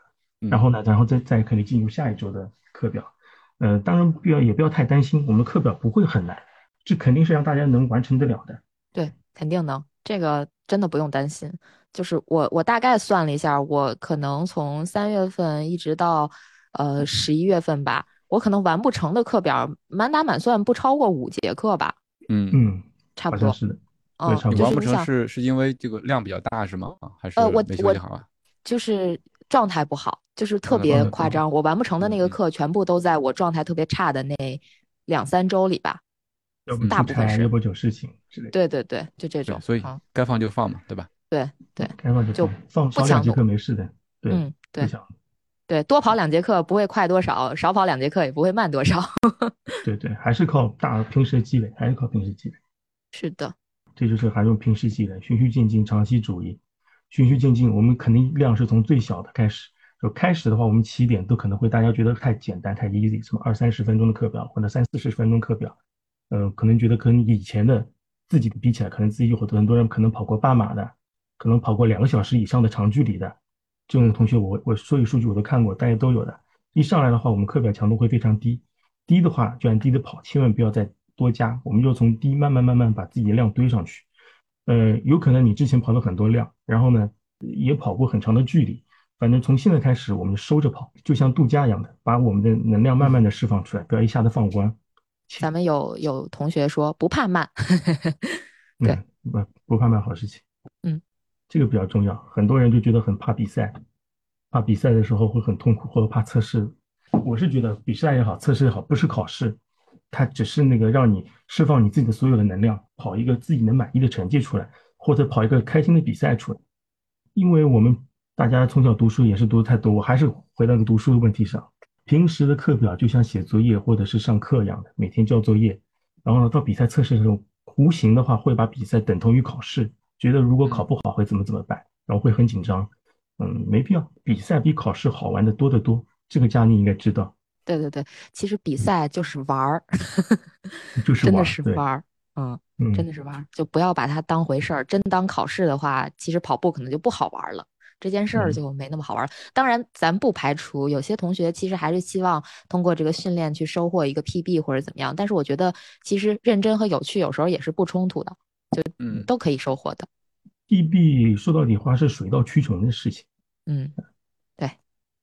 嗯然后呢，然后再再可以进入下一周的课表。呃，当然不要也不要太担心，我们的课表不会很难，这肯定是让大家能完成得了的。对，肯定能，这个真的不用担心。就是我我大概算了一下，我可能从三月份一直到呃十一月份吧，我可能完不成的课表，满打满算不超过五节课吧，嗯嗯，差不好多像。是的，嗯，对差不你就多完是不你成想，是是因为这个量比较大是吗？啊还是呃我没休我息好啊？就是状态不好，就是特嗯别嗯夸嗯张。我完不成的那个嗯嗯课，全部都在我状态特别差的那两三周里吧。要不大出部分差，是嗯要不有事情之类的，对对对，就这对种，。所以嗯该放就放嘛，对吧？对对，开放就就放放不少两强节度课没事的，对，嗯，不对想，对，多跑两节课不会快多少，少跑两节课也不会慢多少。 对对，还是靠大平时的积累，还是靠平时积累。是的，这就是还用平时积累，循序渐进，长期主义。循序渐进，我们肯定量是从最小的开始。就开始的话，我们起点都可能会大家觉得太简单、太 easy，什么二三十分钟的课表或者三四十分钟课表，嗯、可能觉得跟以前的自己比起来，可能自己有很多人可能跑过半马的，可能跑过两个小时以上的长距离的这种同学我，我所有数据我都看过，大家都有的。一上来的话，我们课表强度会非常低，低的话就按低的跑，千万不要再多加，我们就从低慢慢慢慢把自己的量堆上去。呃，有可能你之前跑了很多量，然后呢也跑过很长的距离，反正从现在开始我们收着跑，就像度假一样的，把我们的能量慢慢的释放出来，不要一下子放光。咱们有有同学说不怕慢， 对嗯，不不怕慢好事情。嗯，这个比较重要。很多人就觉得很怕比赛，怕比赛的时候会很痛苦，或者怕测试。我是觉得比赛也好，测试也好，不是考试，它只是那个让你释放你自己的所有的能量，跑一个自己能满意的成绩出来，或者跑一个开心的比赛出来。因为我们大家从小读书也是读的太多，我还是回到那个读书的问题上。平时的课表就像写作业或者是上课一样的，每天交作业，然后呢，到比赛测试的时候，无形的话会把比赛等同于考试，觉得如果考不好会怎么怎么办，然后会很紧张。嗯，没必要，比赛比考试好玩的多得多，这个佳妮应该知道，对对对，其实比赛就是玩儿，嗯就是真玩的儿，是对玩，儿，嗯，嗯，真的是玩儿，就不要把它当回事儿。真当考试的话，其实跑步可能就不好玩儿了。这件事儿嗯就没那么好玩儿。当然，咱不排除有些同学其实还是希望通过这个训练去收获一个 PB 或者怎么样，但是我觉得其实认真和有趣有时候也是不冲突的，嗯，都可以收获的。 EB 说到底话是水到渠成的事情。嗯，